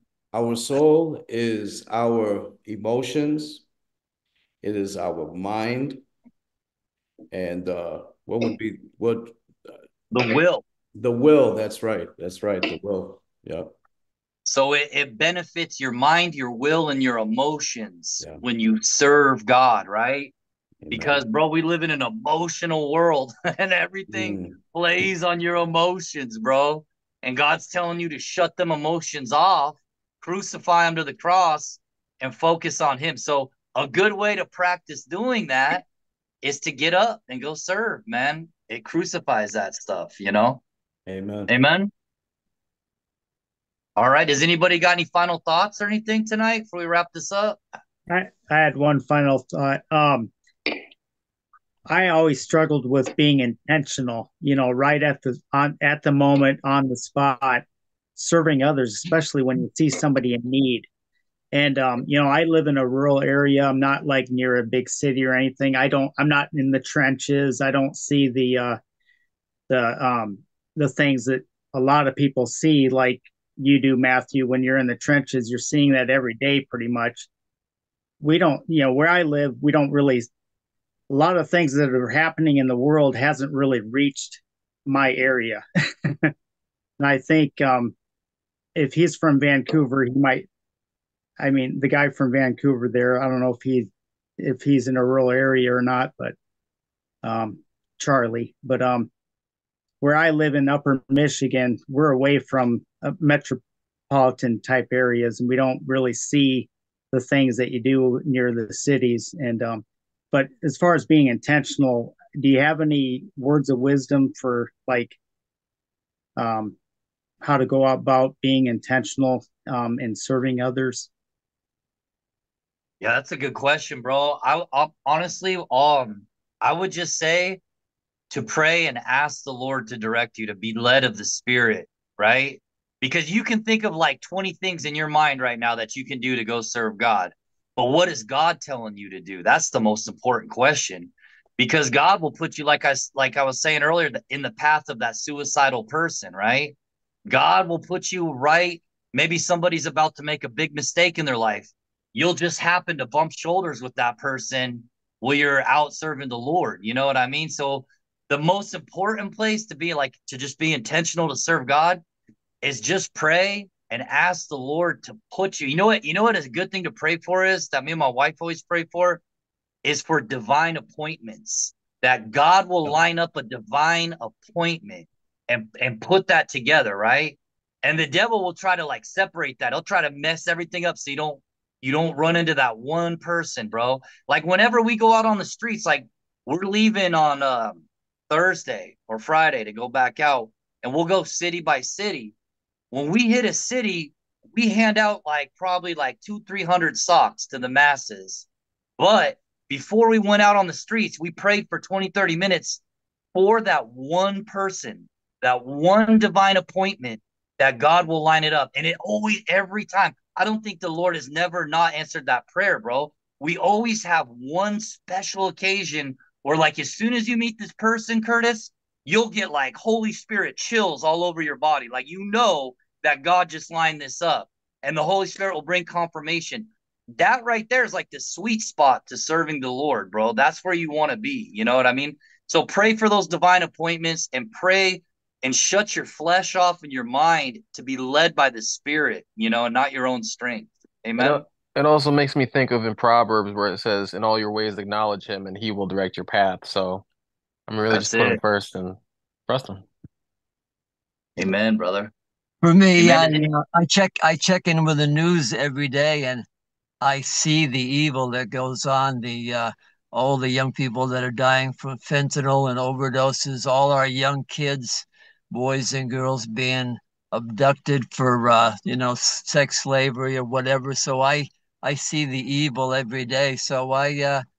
Our soul is our emotions, it is our mind, and uh, what would be what? The will. The will. That's right. That's right. The will. Yep. So it, it benefits your mind, your will, and your emotions yeah. when you serve God, right? because bro we live in an emotional world and everything mm. plays on your emotions bro and god's telling you to shut them emotions off crucify them to the cross and focus on him. So a good way to practice doing that is to get up and go serve man. It crucifies that stuff you know? Amen. Amen? All right. Has anybody got any final thoughts or anything tonight before we wrap this up? I i had one final thought. Um I always struggled with being intentional, you know, right at the on at the moment on the spot, serving others, especially when you see somebody in need. And um, you know, I live in a rural area. I'm not like near a big city or anything. I don't. I'm not in the trenches. I don't see the uh, the um, the things that a lot of people see, like you do, Matthew. When you're in the trenches, you're seeing that every day, pretty much. We don't, you know, where I live, we don't really. A lot of things that are happening in the world hasn't really reached my area, and I think um, if he's from Vancouver, he might I mean, the guy from Vancouver there, I don't know if he if he's in a rural area or not, but um, Charlie. But um, where I live in Upper Michigan, we're away from uh, metropolitan type areas, and we don't really see the things that you do near the cities. And um, but as far as being intentional, do you have any words of wisdom for like um, how to go about being intentional um, in serving others? Yeah, that's a good question, bro. I, I honestly, um, I would just say to pray and ask the Lord to direct you to be led of the Spirit, right? Because you can think of like 20 things in your mind right now that you can do to go serve God. But what is God telling you to do? That's the most important question. Because God will put you like I like I was saying earlier in the path of that suicidal person, right? God will put you right. Maybe somebody's about to make a big mistake in their life you'll just happen to bump shoulders with that person while you're out serving the Lord. You know what I mean? So the most important place to be like to just be intentional to serve God is just pray and ask the Lord to put you. You know what? You know what is a good thing to pray for is that me and my wife always pray for is for divine appointments. That God will line up a divine appointment and and put that together, right? And the devil will try to like separate that. He'll try to mess everything up so you don't you don't run into that one person, bro. Like whenever we go out on the streets, like we're leaving on uh, Thursday or Friday to go back out, and we'll go city by city. When we hit a city, we hand out like probably like two, three hundred socks to the masses. But before we went out on the streets, we prayed for 20, 30 minutes for that one person, that one divine appointment that God will line it up. And it always, every time, I don't think the Lord has never not answered that prayer, bro. We always have one special occasion where, like, as soon as you meet this person, Curtis, you'll get like Holy Spirit chills all over your body. Like, you know that God just lined this up, and the Holy Spirit will bring confirmation. That right there is like the sweet spot to serving the Lord, bro. That's where you want to be. You know what I mean? So pray for those divine appointments and pray and shut your flesh off and your mind to be led by the spirit, you know, and not your own strength. Amen. You know, it also makes me think of in Proverbs where it says, In all your ways acknowledge him and he will direct your path. So I'm really That's just put him first and trust him. Amen, brother. For me, I, you know, I check I check in with the news every day and I see the evil that goes on, the uh, all the young people that are dying from fentanyl and overdoses, all our young kids boys and girls being abducted for uh, you know sex slavery or whatever. So I I see the evil every day. So I uh,